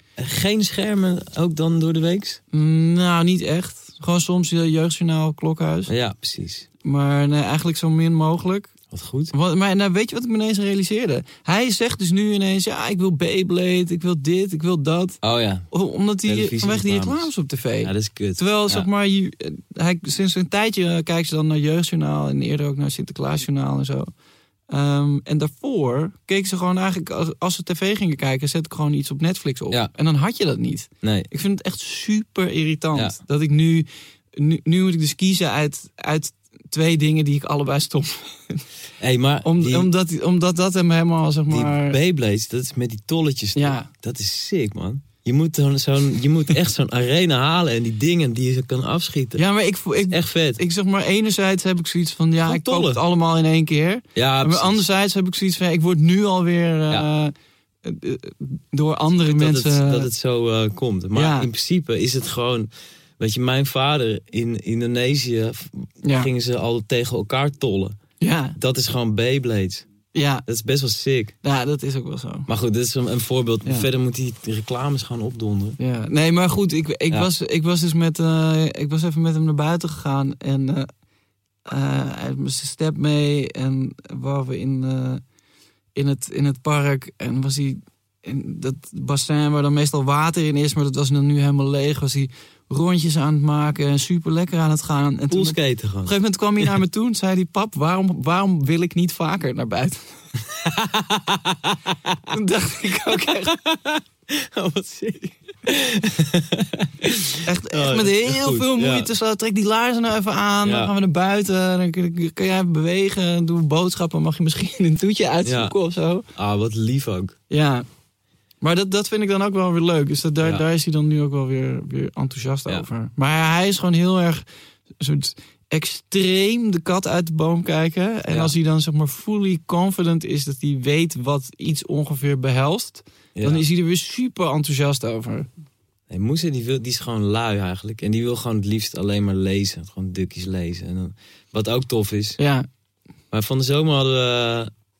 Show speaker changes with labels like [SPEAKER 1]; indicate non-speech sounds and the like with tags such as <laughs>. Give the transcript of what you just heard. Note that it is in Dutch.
[SPEAKER 1] Geen schermen, ook dan door de week?
[SPEAKER 2] Nou, niet echt. Gewoon soms je jeugdjournaal, klokhuis.
[SPEAKER 1] Ja, precies.
[SPEAKER 2] Maar nee, eigenlijk zo min mogelijk.
[SPEAKER 1] Wat goed.
[SPEAKER 2] Wat, maar nou, weet je wat ik me ineens realiseerde? Hij zegt dus nu ineens, ja, ik wil Beyblade, ik wil dit, ik wil dat.
[SPEAKER 1] Oh ja,
[SPEAKER 2] O- Omdat hij
[SPEAKER 1] Televisie
[SPEAKER 2] vanwege die
[SPEAKER 1] reclames.
[SPEAKER 2] reclames op tv.
[SPEAKER 1] ja dat is kut.
[SPEAKER 2] Terwijl,
[SPEAKER 1] Ja.
[SPEAKER 2] zeg maar, je- eh, hij, sinds een tijdje eh, kijkt ze dan naar Jeugdjournaal en eerder ook naar Sinterklaasjournaal en zo. Ehm, en daarvoor keek ze gewoon eigenlijk, als, als ze tv gingen kijken, zet ik gewoon iets op Netflix op.
[SPEAKER 1] Ja.
[SPEAKER 2] En dan had je dat niet.
[SPEAKER 1] Nee,
[SPEAKER 2] Ik vind het echt super irritant.
[SPEAKER 1] Ja.
[SPEAKER 2] Dat ik nu, nu, nu moet ik dus kiezen uit, uit twee dingen die ik allebei stom
[SPEAKER 1] hey, maar
[SPEAKER 2] om,
[SPEAKER 1] die,
[SPEAKER 2] omdat, omdat dat hem helemaal, zeg
[SPEAKER 1] die
[SPEAKER 2] maar...
[SPEAKER 1] Beyblades, dat is met die tolletjes.
[SPEAKER 2] Ja.
[SPEAKER 1] Dat is sick, man. Je moet, dan zo'n, je moet echt zo'n arena halen en die dingen die je kan afschieten.
[SPEAKER 2] ja, maar ik, voel- ik,
[SPEAKER 1] Echt vet.
[SPEAKER 2] ik zeg maar, enerzijds heb ik zoiets van, ja,
[SPEAKER 1] Gewoon
[SPEAKER 2] ik koop
[SPEAKER 1] tollen.
[SPEAKER 2] het allemaal in één keer.
[SPEAKER 1] ja,
[SPEAKER 2] maar
[SPEAKER 1] precies.
[SPEAKER 2] anderzijds heb ik zoiets van, ja, ik word nu alweer eh,
[SPEAKER 1] Ja.
[SPEAKER 2] eh, eh, door andere
[SPEAKER 1] dat,
[SPEAKER 2] mensen...
[SPEAKER 1] het, dat het zo eh, komt. Maar
[SPEAKER 2] Ja.
[SPEAKER 1] in principe is het gewoon... Weet je, mijn vader in Indonesië v-
[SPEAKER 2] Ja.
[SPEAKER 1] gingen ze al tegen elkaar tollen.
[SPEAKER 2] ja,
[SPEAKER 1] Dat is gewoon Beyblades.
[SPEAKER 2] ja,
[SPEAKER 1] Dat is best wel sick.
[SPEAKER 2] ja, dat is ook wel zo.
[SPEAKER 1] Maar goed, dit is een, een voorbeeld.
[SPEAKER 2] Ja.
[SPEAKER 1] Verder moet die reclames gaan opdonderen.
[SPEAKER 2] Ja, nee, maar goed, ik, ik,
[SPEAKER 1] Ja.
[SPEAKER 2] was, ik was dus met, eh, ik was even met hem naar buiten gegaan en eh, eh, hij had mijn step mee en waren we in, eh, in, het, in het park en was hij in dat bassin waar dan meestal water in is, maar dat was dan nu helemaal leeg, was hij rondjes aan het maken en super lekker aan het gaan. En toen op een
[SPEAKER 1] Poolskaten gewoon. <laughs>
[SPEAKER 2] gegeven moment kwam hij naar me toe en zei hij, pap, waarom, waarom wil ik niet vaker naar
[SPEAKER 1] <laughs>
[SPEAKER 2] buiten? toen dacht ik ook echt,
[SPEAKER 1] Oh, wat sick.
[SPEAKER 2] Echt,
[SPEAKER 1] Oh,
[SPEAKER 2] echt
[SPEAKER 1] dat
[SPEAKER 2] met
[SPEAKER 1] is echt
[SPEAKER 2] heel
[SPEAKER 1] goed,
[SPEAKER 2] veel
[SPEAKER 1] ja.
[SPEAKER 2] moeite. Zo, trek die laarzen nou even aan.
[SPEAKER 1] Ja.
[SPEAKER 2] Dan gaan we naar buiten. Dan kun, kun- kun jij even bewegen. Doe boodschappen. Mag je misschien een toetje uitzoeken of zo.
[SPEAKER 1] Ah, wat lief ook.
[SPEAKER 2] Ja. Maar dat, dat vind ik dan ook wel weer leuk. Dus dat, daar,
[SPEAKER 1] Ja.
[SPEAKER 2] daar is hij dan nu ook wel weer, weer enthousiast
[SPEAKER 1] Ja.
[SPEAKER 2] over. Maar hij is gewoon heel erg een soort extreem de kat uit de boom kijken. En
[SPEAKER 1] Ja.
[SPEAKER 2] als hij dan zeg maar fully confident is dat hij weet wat iets ongeveer behelst.
[SPEAKER 1] Ja.
[SPEAKER 2] Dan is hij er weer super enthousiast over.
[SPEAKER 1] En Moesa die, wil, die is gewoon lui eigenlijk. En die wil gewoon het liefst alleen maar lezen. Gewoon dukjes lezen. En dan, wat ook tof is.
[SPEAKER 3] Ja,
[SPEAKER 1] Maar van de zomer hadden we,